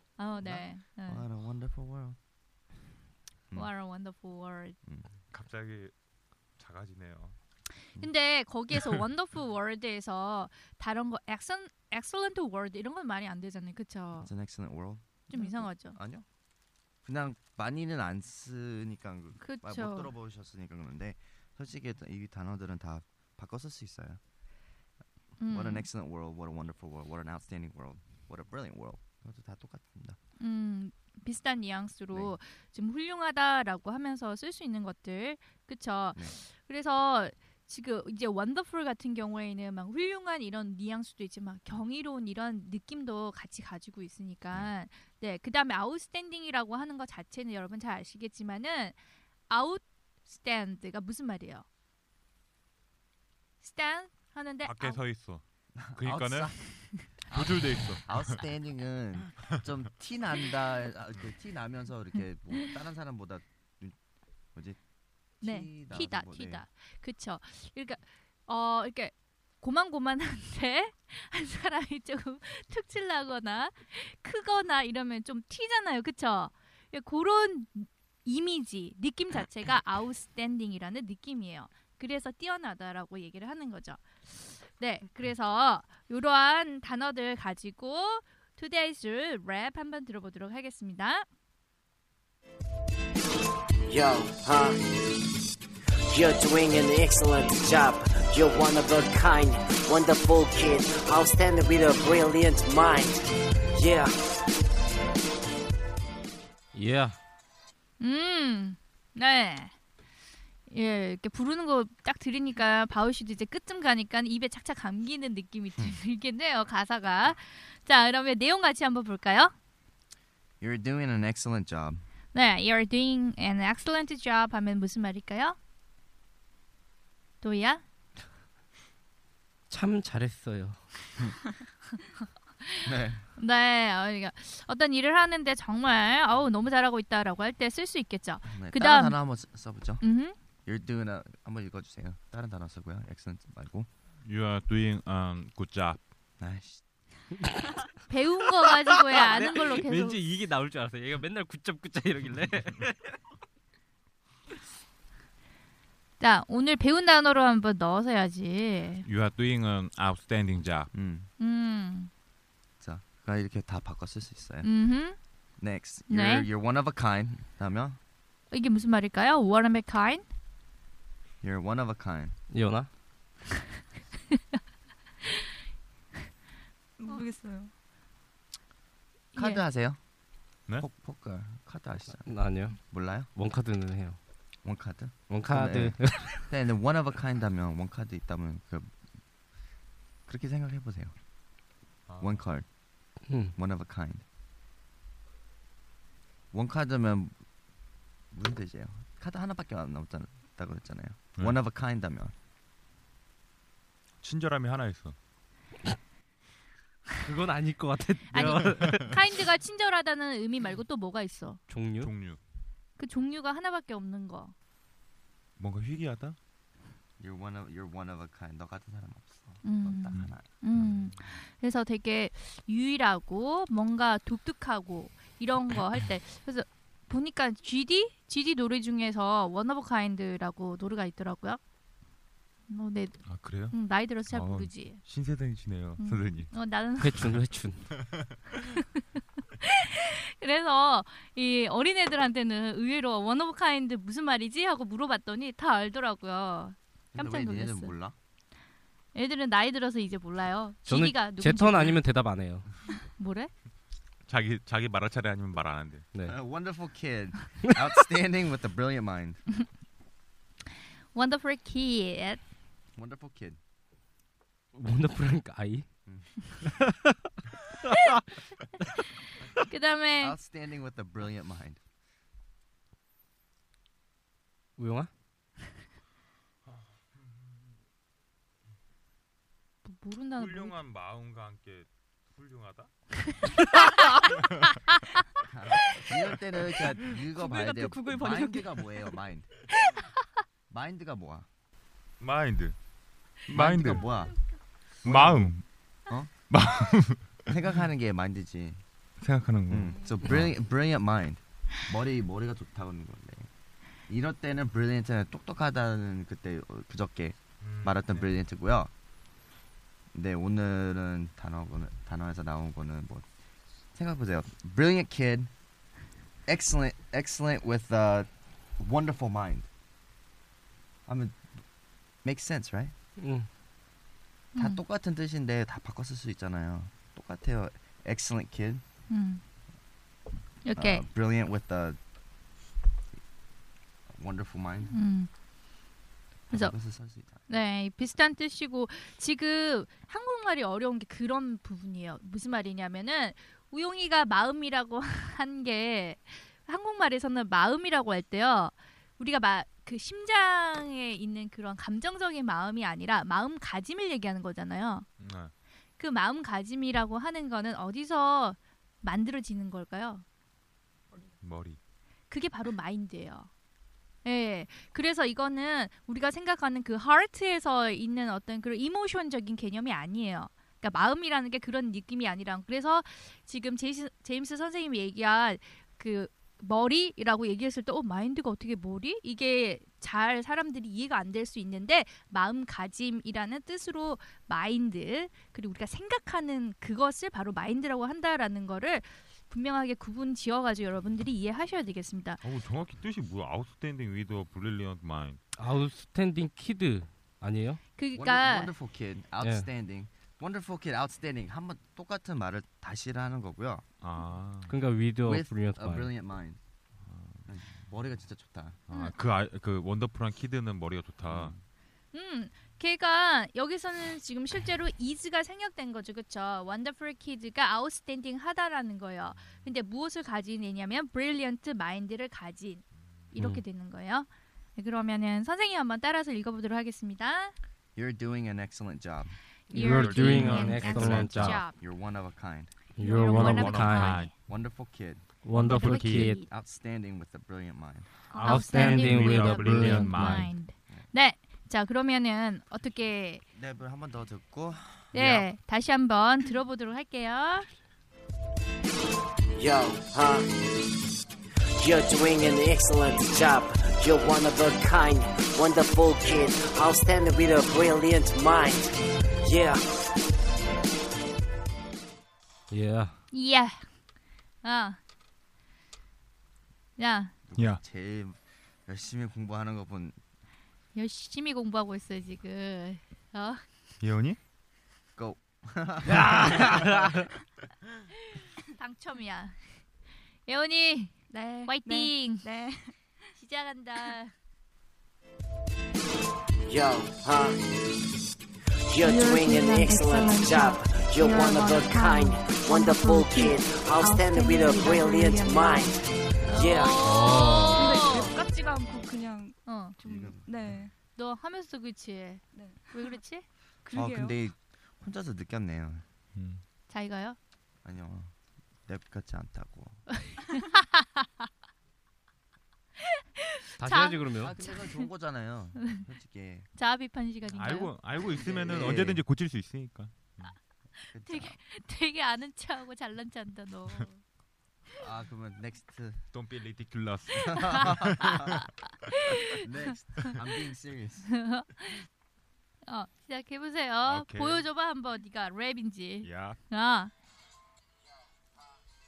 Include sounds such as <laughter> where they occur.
아 네. 네. What a wonderful world. 음. What a wonderful world. 갑자기 작아지네요. 근데 거기에서 wonderful world에서 다른 거 excellent, excellent world 이런 건 말이 안 되잖아요. 그쵸? It's an excellent world. 좀 이상하죠. 아니요. 그냥 많이는 안 쓰니까 그- 아, 못 그쵸? 들어보셨으니까 그런데 솔직히 이 단어들은 다 바꿔 쓸 수 있어요. 음. What an excellent world, what a wonderful world, what an outstanding world, what a brilliant world. 그것도 다 똑같습니다. 음, 비슷한 뉘앙스로 네. 좀 훌륭하다라고 하면서 쓸 수 있는 것들 그쵸 네. 그래서 지금 이제 원더풀 같은 경우에는 막 훌륭한 이런 뉘앙스도 있지만 경이로운 이런 느낌도 같이 가지고 있으니까 네 그다음에 아웃스탠딩이라고 하는 것 자체는 여러분 잘 아시겠지만은 아웃스탠드가 무슨 말이에요? 스탠 하는데 밖에 네, 아웃- 아. 서 있어. 그러니까는 Outside- 노출돼 있어. outstanding은 좀 티 난다, 아, 그티 나면서 이렇게 뭐 다른 사람보다 눈- 뭐지? 네, 나는 티다, 뭐- 네. 티다. 그쵸. 그러니까 어 이렇게 고만고만한데 <laughs> 한 사람이 조금 특질나거나 크거나 이러면 좀 튀잖아요, 그쵸? 예, 그런 이미지, 느낌 자체가 아웃스탠딩이라는 느낌이에요. 그래서 뛰어나다라고 얘기를 하는 거죠. 네, 그래서 이러한 단어들 가지고 Today's Rap 한번 들어보도록 하겠습니다. Yo, huh? You're doing an excellent job. You're one of a kind, wonderful kid, outstanding with a brilliant mind. Yeah. 예 yeah. 음, 네. 예, 이렇게 부르는 거 딱 들으니까 바울 씨도 이제 끝쯤 가니까 입에 착착 감기는 느낌이 들긴 해요 가사가. 자, 그러면 내용 같이 한번 볼까요? You're doing an excellent job. 네, you're doing an excellent job 하면 무슨 말일까요? 도희야? 참 잘했어요 네, 어, 그러니까 어떤 일을 하는데 정말 어우 너무 잘하고 있다라고 할 때 쓸 수 있겠죠. 네, 그다음- 다른 단어 한번 써- 써보죠. 음, You're doing a 한번 읽어주세요. 다른 단어 쓰고요. excellent 말고. You are doing a good job. 아이씨. 배운 거 <laughs> 가지고야 아는 걸로 계속. 네. 왠지 이게 나올 줄 알았어 얘가 맨날 굿잡굿잡 이러길래 자, 오늘 배운 단어로 한번 넣어서 해야지. You are doing an outstanding job. 음. 음. 자, 그러니까 이렇게 다 바꿔 쓸 수 있어요. 음. Next, 네. you're you're one of a kind. 다음에 이게 무슨 말일까요? What am I kind? you're one of a kind. <laughs> 예언아 모르겠어요 예. 카드 하세요? 네? 포, 포커 카드 아시죠? 아니요 몰라요? 원카드는 해요 원 카드? 원카드 네, 근데 one of a kind하면 원 카드 있다면 그 그렇게 생각해 보세요. 아. One card, 음. one of a kind. 원 카드면 무슨 뜻이에요? 카드 하나밖에 안 남았다고 했잖아요. 네. One of a kind 하면 친절함이 하나 있어. 그건 아닐 것 같아. <laughs> 아니 카인드가 친절하다는 의미 말고 또 뭐가 있어? <laughs> 종류? 종류. 그 종류가 하나밖에 없는 거. 뭔가 희귀하다. You're one of you're one of a kind. 너 같은 사람 없어. 음. 넌딱 하나. 음. 그래서 되게 유일하고 뭔가 독특하고 이런 거 할 때 그래서 보니까 GD GD 노래 중에서 원 오브 카인드라고 노래가 있더라고요. 어, 내 아 그래요? 음, 나이 들어서 잘 어. 모르지. 신세대이시네요, 음. 선생님. 어, 나는 <laughs> 회춘 회춘. 그래서 이 어린애들한테는 의외로 원 오브 카인드 무슨 말이지 하고 물어봤더니 다 알더라고요. 깜짝 근데 왜 얘네들 놀랐어요. 몰라? 애들은 나이 들어서 이제 몰라요. 저는 GD가 누군지 제 턴 아니면 대답 안 해요. 뭐래? 자기 자기 말할 차례 아니면 말 안 한대. 네. A wonderful kid, outstanding with a brilliant mind. Wonderful kid. Wonderful kid. 원더풀하니까 아이. 그다음에 아, Outstanding with a brilliant mind. 우영아? 뭐- 모른다는 뭐- 훌륭한 마음과 함께 훌륭하다. 이럴 때는 진짜 읽어봐야 같은 돼요. 구글 번역. 마인드가 뭐예요? 마인드. 마인드가 뭐야? 마인드. 마인드. 마인드가 뭐야? 마음. 생각하는 게 마인드지. 생각하는 거. 음. So brilliant, brilliant mind. 머리 머리가 좋다는 건데. 이럴 때는 brilliant는 똑똑하다는 그때 어, 그저께 말했던 brilliant고요. 네 오늘은 단어는 단어에서 나온 거는 뭐 생각보세요. Brilliant kid, excellent, excellent with a wonderful mind. I mean, makes sense, right? 응. 다 음, 똑같은 뜻인데 다 바꿔 쓸 수 있잖아요. 똑같아요. Excellent kid. 음. 이렇게 아. Uh, brilliant with a wonderful mind. 음. 그래서 바꿔서 쓸수 있다. Mm. 네 비슷한 뜻이고 지금 한국말이 어려운 게 그런 부분이에요. 무슨 말이냐면은 우용이가 마음이라고 <laughs> 한 게 한국말에서는 마음이라고 할 때요. 우리가 마, 그 심장에 있는 그런 감정적인 마음이 아니라 마음가짐을 얘기하는 거잖아요. 네. 그 마음가짐이라고 하는 거는 어디서 만들어지는 걸까요? 머리. 그게 바로 마인드예요. 예. 그래서 이거는 우리가 생각하는 그 하트에서 있는 어떤 그런 이모션적인 개념이 아니에요. 그러니까 마음이라는 게 그런 느낌이 아니라 그래서 지금 제이스, 제임스 선생님이 얘기한 그 머리라고 얘기했을 때 어, 마인드가 어떻게 머리? 이게 잘 사람들이 이해가 안 될 수 있는데 마음가짐이라는 뜻으로 마인드 그리고 우리가 생각하는 그것을 바로 마인드라고 한다라는 거를 분명하게 구분 지어 가지고 여러분들이 이해하셔야 되겠습니다. 어우 정확히 뜻이 뭐야? Outstanding with a brilliant mind. 아웃스탠딩 키드 아니에요? 그러니까 wonderful kid, outstanding. Wonderful kid, outstanding. 한번 똑같은 말을 다시 하는 거고요. 아. 그러니까 with a with brilliant a mind. brilliant mind. 음, 머리가 진짜 좋다. 아, 그 아이 그 원더풀한 키드는 머리가 좋다. 음 걔가 여기서는 지금 실제로 이즈가 생략된 거죠, 그렇죠? 원더풀 키드가 아웃스탠딩 하다라는 거예요. 근데 무엇을 가진 애냐면 브릴리언트 마인드를 가진 이렇게 음. 되는 거예요. 네, 그러면은 선생님 한번 따라서 읽어보도록 하겠습니다. You're doing an excellent job. You're doing an excellent job. You're one of a kind. You're one of a kind. Wonderful kid, Wonderful kid. outstanding with a brilliant mind. Outstanding with a brilliant mind. 네, 자 그러면은 어떻게 랩을 한 번 더 듣고 네 다시 한번 들어보도록 할게요. Yo, huh? You're doing an excellent job. You're one of a kind, wonderful kid. Outstanding with a brilliant mind. Yeah. Yeah. 예. 아. 야, 야. 제일 열심히 공부하는 거 본 열심히 공부하고 있어요, 지금. 어? <laughs> 예원이? go. 당첨이야. 예원이, 네. 화이팅! 네. 네. 시작한다. Yo, huh? You're doing an excellent job. You're one of a kind, wonderful kid. Outstanding with a brilliant mind. Yeah. 어. 근데 똑같지가 않고 그냥 어, 좀 네. 너 하면서 그치? 네. 왜 그렇지? 아 그러게요. 근데 혼자서 느꼈네요. 음. 자기가요? 아니요, 랩 같지 않다고. 다시 자. 해야지 그러면. 아 근데 그건 <laughs> 좋은 거잖아요. 솔직히. 자아 비판 시간인가요? 알고 알고 있으면은 네. 언제든지 고칠 수 있으니까. 그쵸? 되게 <laughs> 되게 아는 척하고 잘난 척한다 너. 아 그러면 <laughs> 넥스트. Don't be <laughs> ridiculous. 넥스트. I'm being serious. 어, 시작해 보세요. 오케이. 예. 보여줘봐 한번 네가 랩인지. yeah, 아,